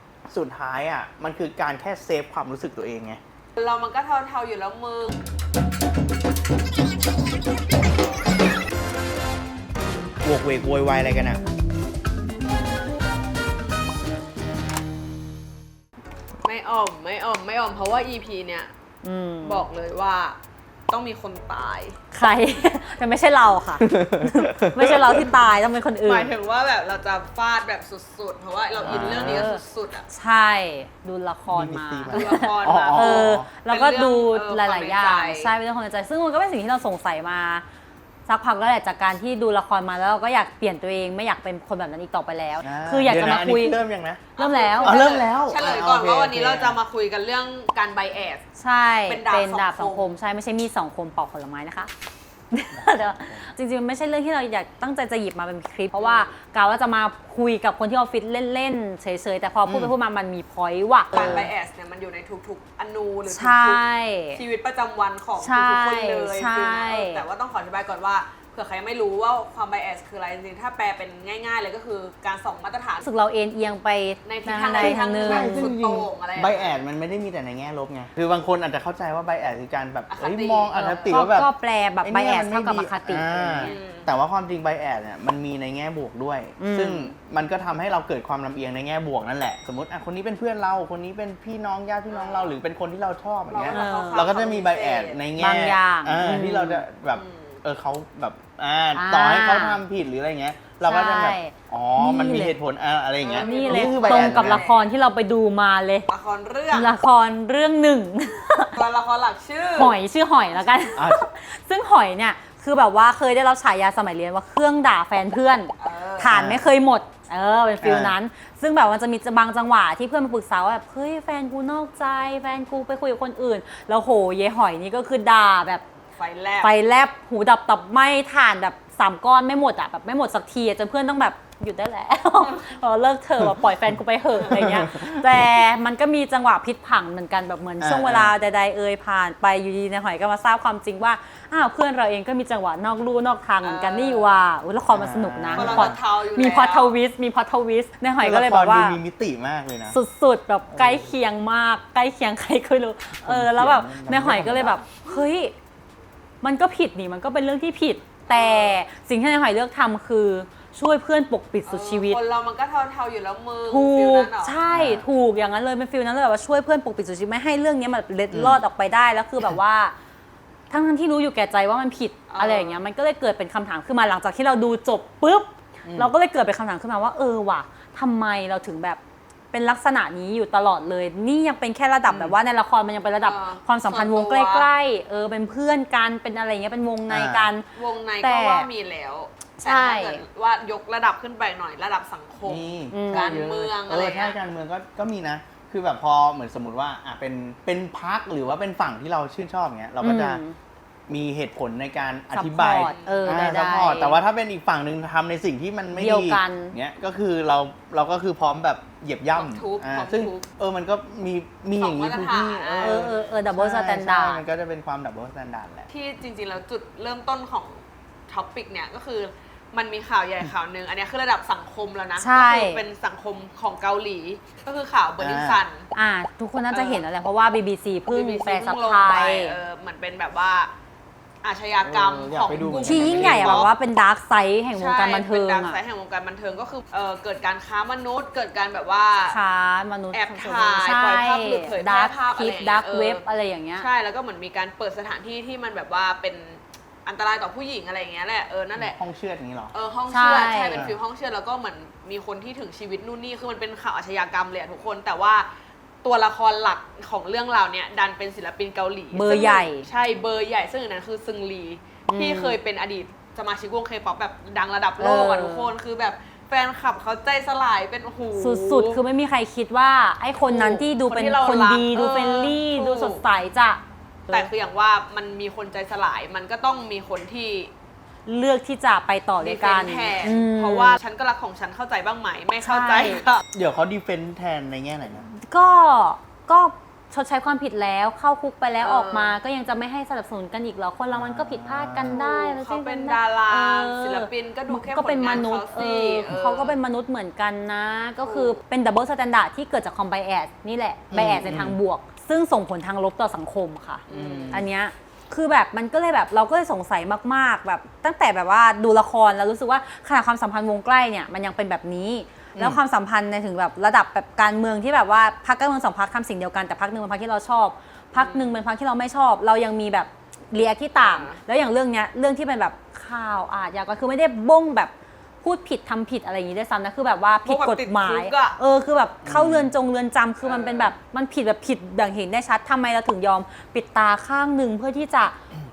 สุดท้ายอะ มันคือการแค่เซฟความรู้สึกตัวเองไง เรามันก็เทาๆอยู่แล้วมึง โวกเวกโวยวายอะไรกันอะ ไม่อ่อม ไม่อ่อม ไม่อ่อม เพราะว่า EP เนี่ยอืม บอกเลยว่า ต้องมีคนตาย ใคร แต่ไม่ใช่เราค่ะ ไม่ใช่เราที่ตายต้องเป็นคนอื่หน มายถึงว่าแบบเราจะฟาดแบบสุดๆ เพราะว่าเราอินเรื่องนี้กันสุดๆอะ ใช่ดูละครมา BBC มาดูละครมา อ๋อ เออแล้วก็ดูเป็นหเรื่องลาย ๆ อย่างเออความในใจใช่เป็นเรื่องความในใจ ซึ่งมันก็เป็นสิ่งที่เราสงสัยมา สักพักแล้วแหละจากการที่ดูละครมาแล้วเราก็อยากเปลี่ยนตัวเองไม่อยากเป็นคนแบบนั้นอีกต่อไปแล้ว คืออยากจะมาคุยเดี๋วนะอันนี้เริ่มยังนะเริ่มแล้วอ๋อเริ่มแล้วเฉลยก่อนโอเคว่าวันนี้โอเคเราจะมาคุยกันเรื่องการไบแอสใช่เป็นดาบเป็นดาบสสัองงคคมมใช่ไม่ใช่มีดสองคมปอกผลไม้นะคะ เดี๋ยวจริงๆมันไม่ใช่เรื่องที่เราอยากตั้งใจจะหยิบมาเป็นคลิป เพราะว่ากาว่าจะมาคุยกับคนที่ออฟฟิศเล่นๆเฉยๆ แต่พอพูดไปพูดมามันมีพอยต์ว่ะการไบแอสเนี่ยมันอยู่ในทุกๆ อนูหรือใช่ทุกๆชีวิตประจำวันของใช่ทุกๆคนเลยใช่ คือเออแต่ว่าต้องขออธิบายก่อนว่า เผื่อใครไม่รู้ว่าความไบแอสคืออะไรจริงๆถ้าแปลเป็นง่าย ๆ เลยก็คือการส่องมาตรฐาน รู้สึกเราเอ็นเอียงไปในทิศทางใดใดทางหนึ่งทางหใช่นึ่ซึ่งสุดจริโต่งงอะไรอย่างใบเงี้ยแอดมันไม่ได้มีแต่ในแง่ลบไง คือบางคนอาจจะเข้าใจว่าใบแอดคือการแบบอคติเฮ้ยมองอคติก็ว่าแบบก็แปลแบบไอ้ไบนี่แอยสมันเท่ากับไม่อดีคติอ่าอะไรอย่างเงี้ยแต่ว่าความจริงไบแอดเนี่ยมันมีในแง่บวกด้วย อืม ซึ่งมันก็ทำให้เราเกิดความลำเอียงในแง่บวกนั่นแหละ สมมติอะคนนี้เป็นเพื่อนเรา คนนี้เป็นพี่น้องญาติพี่น้องเราหรือเป็นคนที่เราชอบอย่างเงี้ย เราก็เราก็จะมีไบแอดในแง่บางอย่างอ่าอืมที่เราจะแบบอืม เออเขาแบบอ่าอ่าต่อให้เขาทำผิดหรืออะไรเงี้ย เราก็จะแบบ ใช่อ๋อ มันมีนี่เลย เหตุผลอ่าอะไรอย่างเงี้ยนี่เลยคือไบตแอรงดกับละครที่เราไปดูมาเลย ละครเรื่องละครเรื่องหนึ่งละครหลักชื่อ หอยชื่อหอยแล้วกัน อะ ซึ่งหอยเนี่ยคือแบบว่าเคยได้รับฉายาสมัยเรียนว่าเครื่องด่าแฟนเพื่อน เออ ฐานไม่เคยหมด เออเป็นฟิลอ่านั้นั้น ซึ่งแบบมันจะมีบางจังหวะที่เพื่อนมาปรึกษาว่าแบบเฮ้ยแฟนกูนอกใจ แฟนกูไปคุยกับคนอื่น แล้วโหเยหอยนี่ก็คือด่าแบบ ไฟแลบไฟแลบหูดับตับไหม้ถ่านแบบสามก้อนไม่หมดอะแบบไม่หมดสักทีอะจนเพื่อนต้องแบบหยุดได้แล้ว เออเลิกเถอะแบบปล่อยแฟนกูไปเหอะอะไรเงี้ย แต่มันก็มีจังหวะพลิษผันเหมือนกันแบบเหมือนอ่าช่วงเวลาใดๆเอ่ยผ่านไปอยู่ดีในหอยก็มาทราบความจริงว่าอ้าวเพื่อนเราเองก็มีจังหวะนอกลู่นอกทางเหมือนกันนี่ว่าอุ๊ยละครมันสนุกนะคนเราพล็อตเทาๆอยู่มีแล้วพล็อตทวิสต์มีพล็อตทวิสต์ในหอยก็เลยแบบว่าละครดูมีมิติมากเลยนะสุดๆแบบใกล้เคียงมากใกล้เคียงใครก็ไม่รู้เออแล้วแบบมันในหอยก็เลยแบบเฮ้ย มันก็ผิดนี่มันก็เป็นเรื่องที่ผิด แต่สิ่งที่ในหอยเลือกทำคือช่วยเพื่อนปกปิดสุดชีวิต คนเรามันก็เทาๆอยู่แล้วมึงถูฟิลกนั้นเหรอ ใช่ถูกอย่างนั้นเลยเป็นฟิลนั้นเลยแบบว่าช่วยเพื่อนปกปิดสุดชีวิตไม่ให้เรื่องนี้มันเล็ดลอดออกไปได้แล้วคือแบบว่า ทั้งทั้งๆที่รู้อยู่แก่ใจว่ามันผิดอะไรอย่างเงี้ยมันก็เลยเกิดเป็นคำถามขึ้นมาหลังจากที่เราดูจบปุ๊บเราก็เลยเกิดเป็นคำถามขึ้นมาว่าเออว่ะทำไมเราถึงแบบ เป็นลักษณะนี้อยู่ตลอดเลย นี่ยังเป็นแค่ระดับแบบว่าในละครมันยังเป็นระดับอ่าความสัมพันธ์วงส่วนตัว ใกล้ๆเออเป็นเพื่อนกันเป็นอะไรเงี้ยเป็นวงในกัน วงในแต่ก็ว่ามีแล้วใช่ แต่ถ้าเกิดว่ายกระดับขึ้นไปหน่อยระดับสังคม นี่อืม การเมืองเออะไรอเงี้ใช่ยการเมืองก็ก็มีนะ คือแบบพอเหมือนสมมติว่าอะเป็นเป็นพักหรือว่าเป็นฝั่งที่เราชื่นชอบอย่างเงี้ยเราก็จะอืม มีเหตุผลในการอธิบาย Support เออได้ซัพพอร์ตได้แต่ว่าถ้าเป็นอีกฝั่งหนึ่งทำในสิ่งที่มันไม่เดียวดีกันเงี้ยก็คือเราเราก็คือพร้อมแบบเหยียบพร้อมย่ำทุบอ่าพร้อมซึ่งทุบเออมันก็มีมีอย่างนี้สองทุกมาตรที่ฐาน เออเออเออ double ใช่ standard ใช่มันก็จะเป็นความดับเบิลสแตนดาร์ดแหละ ที่จริงๆ แล้วจุดเริ่มต้นของท็อปิกเนี่ยก็คือมันมีข่าวใหญ่ข่าวหนึ่งอันเนี้ยคือระดับสังคมแล้วนะใช่ ก็คือเป็นสังคมของเกาหลี ก็คือข่าวเบอร์ลิงซัน อ่า ทุกคนน่าจะเห็นแล้วแหละเพราะว่า BBC เพิ่ง BBC แปลซับเพิ่งลงไทไปย เออเหมือนเป็นแบบว่า อาชญากรรมเอออยากของไปดูกลุ่มที่ยิ่งใหญ่อะแบบว่าเป็นดาร์กไซด์แห่งวงการบันเทิงใช่เป็นดาร์กอะไซด์แห่งวงการบันเทิงก็คือเออเกิดการค้ามนุษย์ เกิดการแบบว่า ค้ามนุษย์แอบถ่ายใช่ปล่อยภาพหลุดเผยแพร่ดาร์กภาพคลิปอะไรอย่างเงี้ยดาร์กเออ เว็บอะไรอย่างเงี้ย ใช่แล้วก็เหมือนมีการเปิดสถานที่ที่มันแบบว่าเป็นอันตรายต่อผู้หญิงอะไรอย่างเงี้ยแหละเออนั่นแหละ ห้องเชือดอย่างนี้เหรอ เออห้องเชือดใช่ ใช่เป็นฟิลห้องเชือดแล้วก็เหมือนมีคนที่ถึงชีวิตนู่นนี่คือมันเป็นข่าวอาชญากรรมเลยอะทุกคน แต่ว่า ตัวละครหลักของเรื่องราวเนี้ยดันเป็นศิลปินเกาหลีเบอร์ใหญ่ซึ่งใช่เบอร์ใหญ่ ซึ่งอันนั้นคือซึงลีอืมที่เคยเป็นอดีตสมาชิกวงเคป๊อปแบบดังระดับโลกอะเออ ทุกคนคือแบบแฟนคลับเขาใจสลายเป็นโอ้โหสุดๆ คือไม่มีใครคิดว่า ไอ้คนนั้นที่ดูเป็นคนที่เราคนรักดีดูเออเฟรนลี่ถูก ดูสดใสจะ แต่คืออย่างว่ามันมีคนใจสลายมันก็ต้องมีคนที่ เลือกที่จะไปต่อด้ดีวยเฟกันนแทนอืม เพราะว่าฉันก็รักของฉันเข้าใจบ้างไหม ไม่เข้าใจใช่ก็เดี๋ยวเขาดีเฟนต์แทนในแง่ไหนนะ ก็ก็ชดใช้ความผิดแล้วเข้าคุกไปแล้วเออ ออกมา ก็ยังจะไม่ให้สนับสนุนกันอีกเหรอคนเรามันก็ผิดพลาดกันได้แล้วเขาเป็นใช่ไหมดาราเออศิลปินก็ดูแค่ก็เป็นผลมงานนุษย์เขาเอสิอออ เขาก็เป็นมนุษย์เหมือนกันนะ ก็คือเป็นดับเบิลสแตนดาร์ดที่เกิดจากคอมไบแอดนี่แหละไบแอดในทางบวก ซึ่งส่งผลทางลบต่อสังคมค่ะ อืม อันเนี้ย คือแบบมันก็เลยแบบเราก็เลยสงสัยมากๆ แบบ ตั้งแต่แบบว่าดูละครแล้วรู้สึกว่าขนาดความสัมพันธ์วงใกล้เนี่ยมันยังเป็นแบบนี้ แล้วความสัมพันธ์ในถึงแบบระดับแบบการเมืองที่แบบว่าพรรคการเมืองสองพรรคทำสิ่งเดียวกันแต่พรรคหนึ่งเป็นพรรคที่เราชอบพรรคหนึ่งเป็นพรรคที่เราไม่ชอบ เรายังมีแบบเรียกที่ต่างอ่าแล้วอย่างเรื่องเนี้ยเรื่องที่เป็นแบบข่าวอาชญากรคือไม่ได้บ้งแบบ พูดผิดทำผิดอะไรอย่างนี้ด้วยซ้ำนะคือแบบว่าผิดกฎหมายพวกแบบติดคุกอะเออคือแบบเข้าเรือนจงเรือนจำคือมันเป็นแบบมันผิดแบบผิดอย่างเห็นได้ชัดทำไมเราถึงยอมปิดตาข้างหนึ่งเพื่อที่จะ